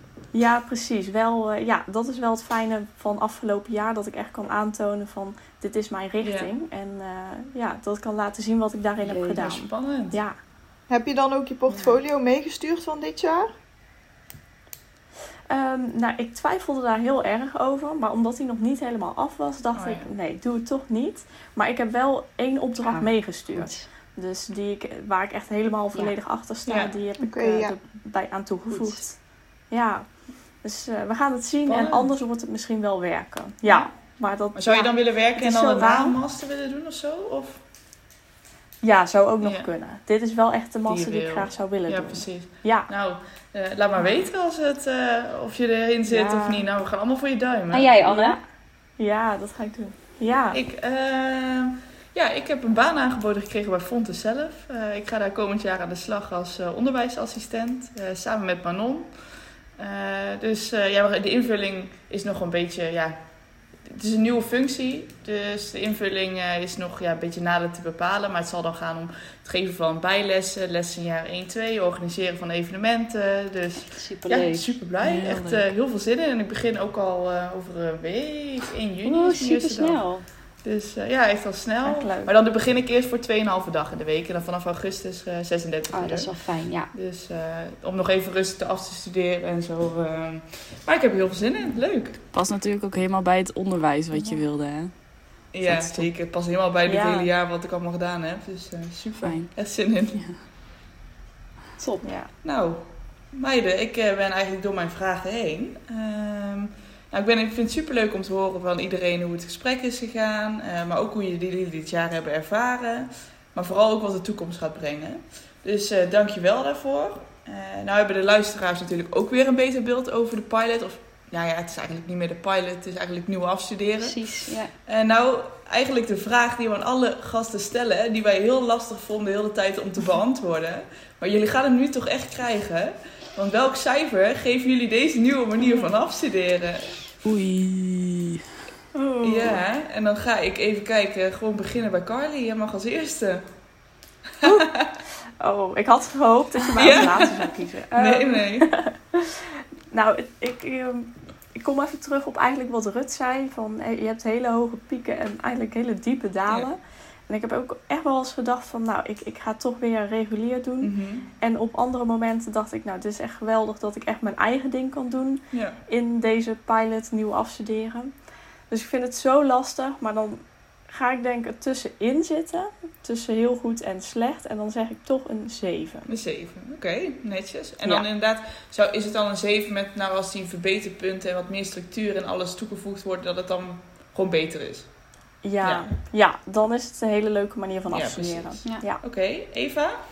Ja, precies. Wel, eh, ja, dat is wel het fijne van afgelopen jaar. Dat ik echt kan aantonen van dit is mijn richting. En eh, ja, dat ik kan laten zien wat ik daarin heb Leuk. gedaan. Nou, spannend. Ja, Heb je dan ook je portfolio meegestuurd van dit jaar? Ehm, nou, ik twijfelde daar heel erg over. Maar omdat hij nog niet helemaal af was, dacht Oh, ja. ik, nee, doe het toch niet. Maar ik heb wel één opdracht Ja. meegestuurd. Goed. Dus die ik, waar ik echt helemaal volledig achter sta, Ja. die heb ik ja. erbij aan toegevoegd. Ja, dus eh, we gaan het zien. Spannend. En anders wordt het misschien wel werken. Ja, maar dat... Maar zou je ja. dan willen werken en dan een master willen doen of zo? Of? Ja, zou ook nog Ja. kunnen. Dit is wel echt de Die master die, ik graag zou willen Ja, doen. precies. Ja, Nou, eh, laat maar weten als het, eh, of je erin zit Ja. of niet. Nou, we gaan allemaal voor je duimen. En jij, Anne? Ja. dat ga ik doen. Ja, Ik, ehm, ja, ik heb een baan aangeboden gekregen bij Fontes zelf. Eh, ik ga daar komend jaar aan de slag als onderwijsassistent, samen met Manon. Dus ja, de invulling is nog een beetje, ja, het is een nieuwe functie. Dus de invulling eh, is nog ja, een beetje nader te bepalen. Maar het zal dan gaan om het geven van bijlessen, lessen in jaar 1, 2, organiseren van evenementen. Dus Super ja, super blij. Heel Echt eh, heel veel zin in. En ik begin ook al eh, over een week, 1 juni. Mijn super snel. Dus eh, ja, echt al snel. Echt leuk. Maar dan begin ik eerst voor 2,5 dag in de week. En dan vanaf augustus eh 36 Oh, uur. dat is wel fijn, ja. Dus eh, om nog even rustig af te studeren en zo. eh. Maar ik heb er heel veel zin in. Leuk. Past natuurlijk ook helemaal bij het onderwijs wat je wilde, hè? Ja, zeker. Het past helemaal bij dit Ja. hele jaar wat ik allemaal gedaan heb. Dus eh, super. Fijn. Echt zin in. Top. ja. Nou, meiden, ik eh, ben eigenlijk door mijn vragen heen. Ehm, nou, ik, ben, ik vind het superleuk om te horen van iedereen hoe het gesprek is gegaan. eh, maar ook hoe jullie dit jaar hebben ervaren. Maar vooral ook wat de toekomst gaat brengen. Dus eh dank je wel daarvoor. Eh, nou hebben de luisteraars natuurlijk ook weer een beter beeld over de pilot. Of, nou ja, het is eigenlijk niet meer de pilot, het is eigenlijk nieuw afstuderen. Precies, ja. En nou, eigenlijk de vraag die we aan alle gasten stellen, die wij heel lastig vonden de hele tijd om te beantwoorden. Maar jullie gaan hem nu toch echt krijgen. Want welk cijfer geven jullie deze nieuwe manier van afstuderen? Oei. Oeh. Ja, en dan ga ik even kijken, gewoon beginnen bij Carly. Jij mag als eerste. Oh, ik had gehoopt dat je mij Ja. als laatste zou kiezen. Nee, Ehm, nee. Nou, ik, ik, ehm, ik kom even terug op eigenlijk wat Rut zei. Van, eh, je hebt hele hoge pieken en eigenlijk hele diepe dalen. Ja. En ik heb ook echt wel eens gedacht van, nou, ik, ik ga het toch weer regulier doen. Mhm. En op andere momenten dacht ik, nou, dit is echt geweldig dat ik echt mijn eigen ding kan doen Ja. in deze pilot nieuw afstuderen. Dus ik vind het zo lastig, maar dan ga ik denk ik tussenin zitten. Tussen heel goed en slecht. En dan zeg ik toch een 7. Een 7. Oké, netjes. En Ja. dan inderdaad, zou, is het dan een 7 met, nou als die verbeterpunten en wat meer structuur en alles toegevoegd wordt, dat het dan gewoon beter is? Ja, Ja. ja. dan is het een hele leuke manier van Ja, afstuderen. Ja. Ja. Oké, Eva?